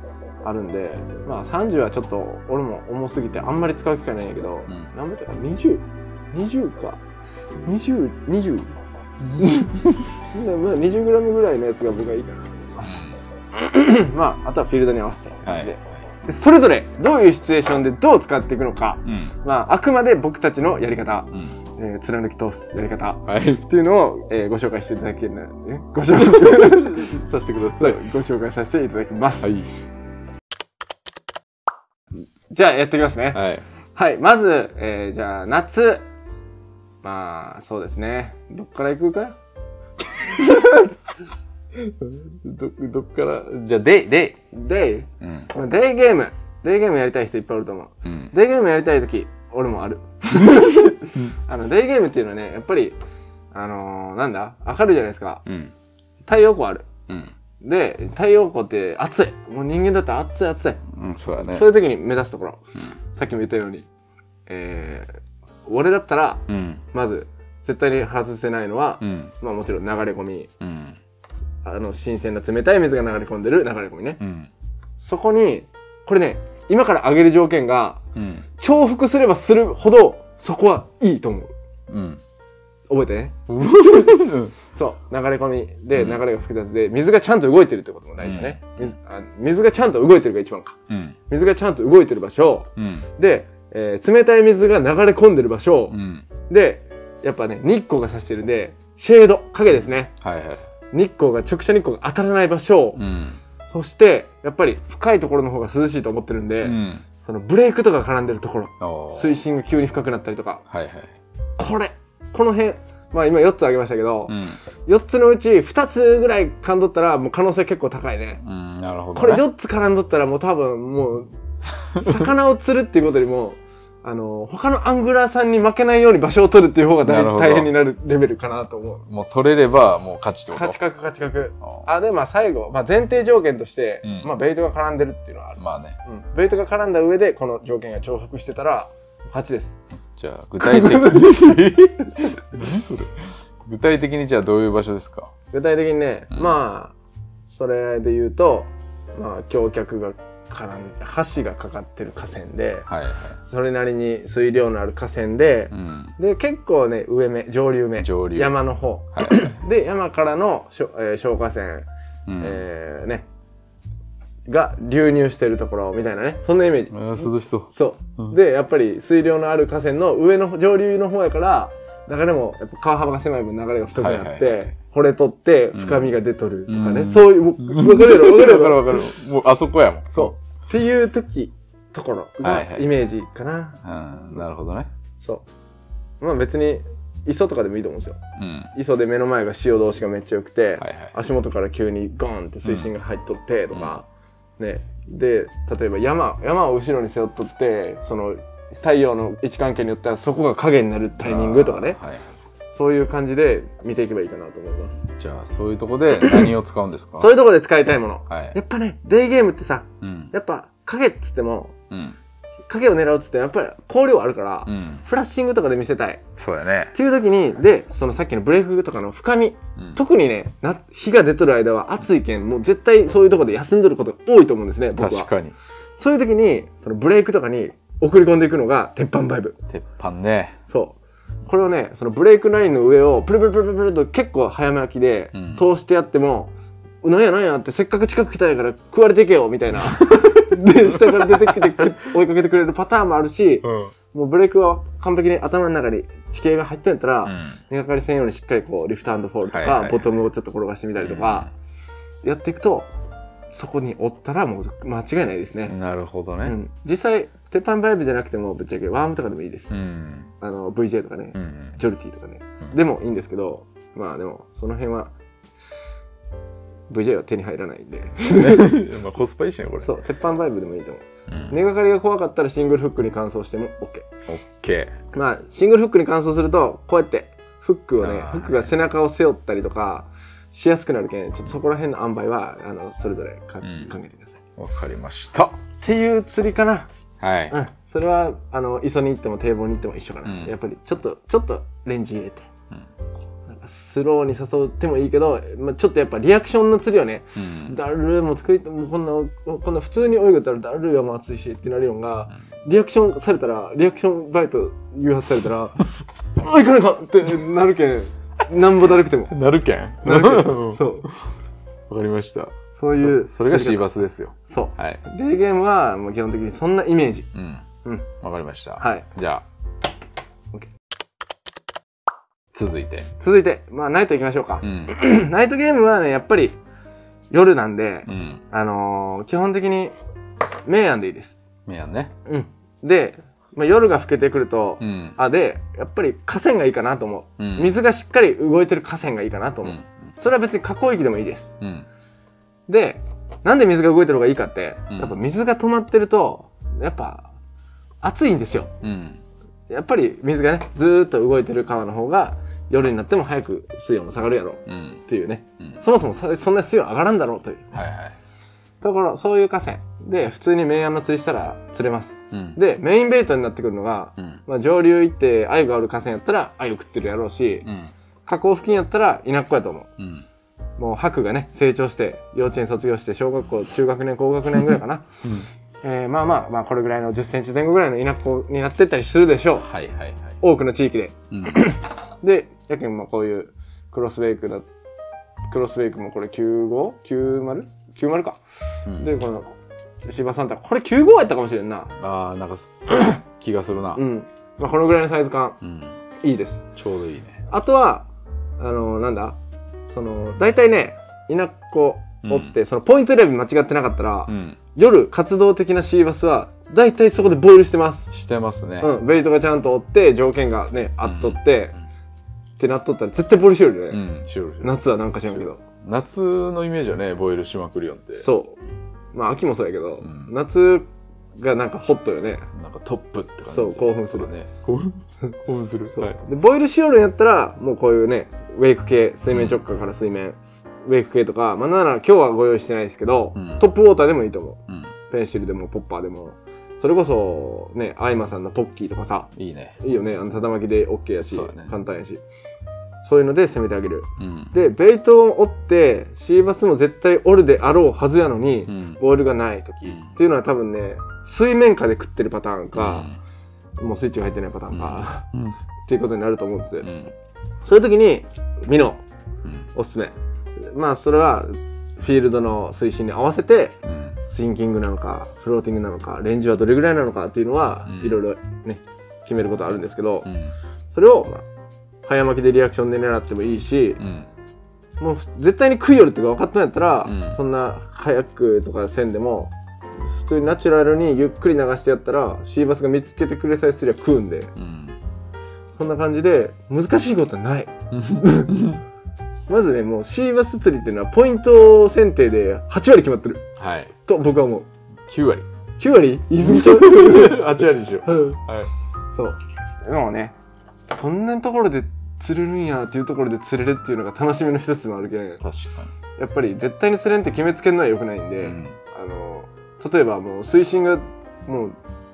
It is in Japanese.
あるんでまあ30はちょっと俺も重すぎてあんまり使う機会ないんやけど、うん。何倍だったか2020か。2020 まあ 20g ぐらいのやつが僕はいいかな。と思いますまああとはフィールドに合わせて、はい。それぞれどういうシチュエーションでどう使っていくのか、うん。まあ、あくまで僕たちのやり方、うん。えー貫き通すやり方。はい。っていうのを、えーご紹介していただけるなえ ご紹介させてください。ご紹介させていただきます、はい。じゃあやっていきますね。はい。はい、まず、えーじゃあ夏まあそうですね。どっから行くか？どどっから？じゃあデイデイデイうん。まあデイゲーム。デイゲームやりたい人いっぱいいると思う。うん。デイゲームやりたい時俺もある。あのデイゲームっていうのはねやっぱりあのーなんだ？明るいじゃないですか。うん。太陽光ある。うん。で太陽光って暑い。もう人間だったら暑い暑い。うんそうだね。そういう時に目指すところ、さっきも言ったように、えー俺だったらうん。まず絶対に外せないのは、うん。まあもちろん流れ込み。うん。あの新鮮な冷たい水が流れ込んでる流れ込みね。うん。そこにこれね今から挙げる条件がうん。重複すればするほどそこはいいと思う。うん。覚えてね？そう。流れ込みでうん。流れが複雑で水がちゃんと動いてるってことも大事だね、水あ水がちゃんと動いてるが一番か。うん。水がちゃんと動いてる場所。うん。で、えー冷たい水が流れ込んでる場所、うん。でやっぱね日光が差してるんでシェード影ですね。はいはい。日光が直射日光が当たらない場所、うん。そしてやっぱり深いところの方が涼しいと思ってるんで、うん。そのブレイクとか絡んでるところ。水深が急に深くなったりとか。はいはい。これこの辺まあ今4つ挙げましたけど、うん。4つのうち2つぐらい噛んどったらもう可能性結構高いね。うんなるほどね。これ4つ絡んどったらもう多分もう魚を釣るっていうことよりもあの、他のアングラーさんに負けないように場所を取るっていう方が大大変になるレベルかなと思う。もう取れればもう勝ちってこと？勝ち確勝ち確。ああ、で、まあ最後、まあ前提条件として、うんまあベイトが絡んでるっていうのはある。まあね。うん。ベイトが絡んだ上で、この条件が重複してたら、勝ちです。じゃあ、具体的に。何それ？具体的にじゃあどういう場所ですか？具体的にね、うんまあ、それで言うと、まあ、橋脚が絡ん橋がかかってる河川で、はいはい。それなりに水量のある河川でう、ん。で、結構ね、上目、上流目、上流山の方。はい。で、山からのしょ、えー小河川、うんえーね、が流入してるところみたいなね、そんなイメージ。涼しそう。そう。うんで、やっぱり水量のある河川の上の上流の方やから、流れも、やっぱ川幅が狭い分流れが太くなって、はいはいは掘れ取って深みが出とるとかね、うんそういう、もうわかるわかる。わかるわかる。もうあそこやもん。そう。っていう時、ところはいはいがイメージかな。うん。なるほどね。そう。まあ別に、磯とかでもいいと思うんですよ。うん。磯で目の前が潮通しがめっちゃ良くて、はいはい。足元から急にゴーンって水深が入っとってとか、ね。で、例えば山、山を後ろに背負っとって、その、太陽の位置関係によってはそこが影になるタイミングとかねはい。そういう感じで見ていけばいいかなと思います。じゃあ、そういうとこで何を使うんですか？そういうところで使いたいもの。はいや。っぱね、デイゲームってさ、うん。やっぱ影っつっても、うん。影を狙うっつってやっぱり光量あるから、うん。フラッシングとかで見せたい。そうやねっ。ていう時に、で、そのさっきのブレイクとかの深み、うん特にね、な火が出とる間は暑いけん、もう絶対そういうところで休んどることが多いと思うんですね、僕は。確かに。そういう時に、そのブレイクとかに送り込んでいくのが鉄板バイブ。鉄板ね。そう。これをね、そのブレイクラインの上をプルプルプルプルと結構早め焼きでうん通してやっても、なんやなんやってせっかく近く来たんやから食われてけよみたいな。で、下から出てきてく追いかけてくれるパターンもあるし、うん。もうブレイクは完璧に頭の中に地形が入ってんやったら、うん。根がかりせんようにしっかりこうリフトフォールとか、ボトムをちょっと転がしてみたりとか、やっていくと、そこにおったらもう間違いないですね。なるほどね。うん、実際、鉄板バイブじゃなくてもぶっちゃけワームとかでもいいです。うん。あの、VJ とかね、うん。ジョルティとかね、うんでもいいんですけど、まあでも、その辺は、VJ は手に入らないんで、ね まあコスパいいしね、これ。そう、鉄板バイブでもいいと思う。うん。根がかりが怖かったらシングルフックに乾燥しても OK。オッケまあ、シングルフックに乾燥すると、こうやって、フックをねフックが背中を背負ったりとか、しやすくなるけん、ちょっとそこら辺の塩梅は、あの、それぞれか、うん考えてください。ー。わかりました。っていう釣りかな。はい。うん。それは、あの、磯に行っても堤防に行っても一緒かな。うんやっぱり、ちょっと、ちょっとレンジ入れて。うんなんかスローに誘ってもいいけど、まあ、ちょっとやっぱリアクションの釣りをね、うん。だるもう作りもうこんなこんな普通に泳げたらだるいはもう暑いしってなるのが、リアクションされたらリアクションバイト誘発されたら「あいかないかん!」ってなるけんなんぼだるくても なるけん。なるけん そうわかりました。そういうそれがシーババスですよ。そはい。うデーゲームはもう基本的にそんなイメージうん。うんわかりました。はいじゃあ OK。続いて。続いてまあナイト行きましょうかう、ん。ナイトゲームはねやっぱり夜なんで、うん。あのー基本的に明暗でいいですみやんね。うんで、まあ、夜が更けてくると、うん。あでやっぱり河川がいいかなと思う、うん水がしっかり動いてる河川がいいかなと思う、うん。それは別に河口域でもいいですうん。でなんで水が動いてる方がいいかって、うんやっぱ水が止まってるとやっぱ暑いんですようん。やっぱり水がねずーっと動いてる川の方が夜になっても早く水温も下がるやろうん。っていうねうん。そもそもそそんな水温上がらんだろうというはいはい。ところそういう河川で普通に明暗の釣りしたら釣れますうん。でメインベイトになってくるのが、うん。まあ、上流行って鮎がある河川やったら鮎食ってるやろうし、うん。河口付近やったら稲っ子やと思ううん。もう白がね成長して幼稚園卒業して小学校中学年高学年ぐらいかな、えーまあまあまあこれぐらいの1 0センチ前後ぐらいの稲っ子になってったりするでしょうはいはいはい。多くの地域でうん。でやけんまあこういうクロスウェイクだクロスウェイクもこれ 95?90?90 か、うんでこの芝サンタこれ95やったかもしれんなああ、なんか気がするなう。んまあこのぐらいのサイズ感うん。いいですちょうどいいね。あとはあのなんだ？その大体ね稲っ子おって、そのポイント選び間違ってなかったら、うん。夜活動的なシーバスは大体そこでボイルしてます、してますね。うん、ベイトがちゃんとおって条件がねあっとって、うん。ってなっとったら絶対ボイルしよるようね、夏はなんか知らん。けど夏のイメージはね、ボイルしまくるよって。そうまあ秋もそうやけど、うん夏がなんかホットよねなんかかトップって感じ。そう興奮する。ね興奮興奮する。はい。でボイルしよるんやったらもうこういうねウェイク系水面直下から水面、ウェイク系とかまあなんなら今日はご用意してないですけど、うん。トップウォーターでもいいと思う。うん。ペンシルでもポッパーでも。それこそねアイマさんのポッキーとかさ。いいね。いいよね。あのただ巻きで OK やし、ね。簡単やし。そういうので攻めてあげる。うん。でベイトを折ってシーバスも絶対折るであろうはずやのに、うん。ボールがない時、うん。っていうのは多分ね水面下で食ってるパターンか、もうスイッチが入ってないパターンか、うん。うん。っていうことになると思うんです、うん。そういう時にミノうん。おすすめ。まあそれはフィールドの推進に合わせてうん。スインキングなのかフローティングなのかレンジはどれぐらいなのかっていうのはうん。いろいろね決めることあるんですけど、うん。それを、まあ、早巻きでリアクションで狙ってもいいし、うん。もうふ絶対に食いよるっていうか分かったんやったら、うん。そんな早くとかせんでも普通にナチュラルにゆっくり流してやったらシーバスが見つけてくれさえすりゃ食うんで。うんそんな感じで難しいことない。まずねもうシーバス釣りっていうのはポイント選定で8割決まってる。はい。と僕は思う。9割。9割？言い過ぎちゃう？8割でしょ。うん。はい。そう。でもねこんなところで釣れるんやっていうところで釣れるっていうのが楽しみの一つでもあるけん。確かやっぱり絶対に釣れんって決めつけるのは良くないんにで、うん。あの例えばもう水深がもう